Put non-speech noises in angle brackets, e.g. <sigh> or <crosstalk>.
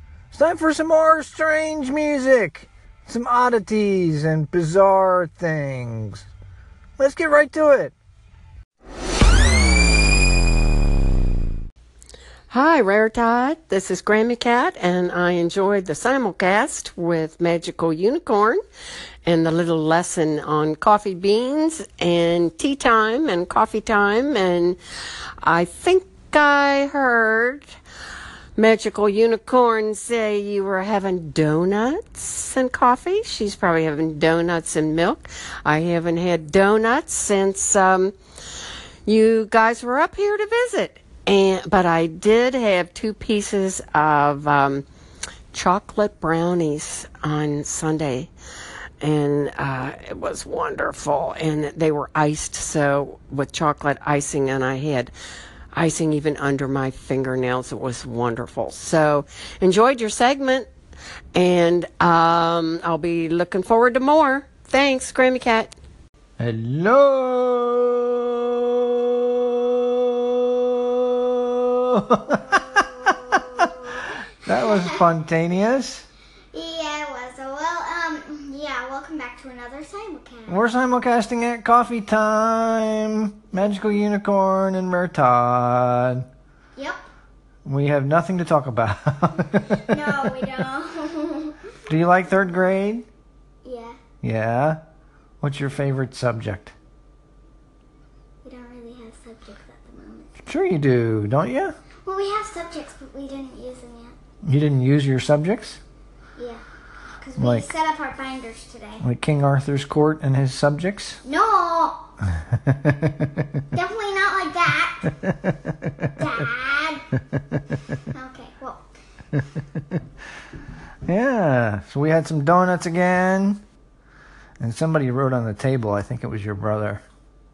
time for some more strange music, some oddities and bizarre things. Let's get right to it. Hi, Rare Tide. This is Grammy Cat, and I enjoyed the simulcast with Magical Unicorn and the little lesson on coffee beans and tea time and coffee time. And I think I heard Magical Unicorn say you were having donuts and coffee. She's probably having donuts and milk. I haven't had donuts since um, you guys were up here to visit. And but I did have two pieces of um, chocolate brownies on Sunday, and uh, it was wonderful. And they were iced, so with chocolate icing, and I had icing even under my fingernails. It was wonderful. So enjoyed your segment, and um, I'll be looking forward to more. Thanks, Grammy Cat. Hello. <laughs> that was spontaneous. Yeah, it was. So, Well, um, yeah, welcome back to another simulcast. We're simulcasting at coffee time. Magical Unicorn and Murtad. Yep. We have nothing to talk about. <laughs> No, we don't. Do you like third grade? <laughs> yeah, Yeah. What's your favorite subject? we don't really have subjects at the moment. Sure, you do, don't you? Well, we have subjects, but we didn't use them yet. You didn't use your subjects? Yeah. Because we Like- set up our binders today. Like King Arthur's court and his subjects? <laughs> No, definitely not like that. <laughs> Dad. Okay, well, yeah. So we had some donuts again. And somebody wrote on the table, I think it was your brother.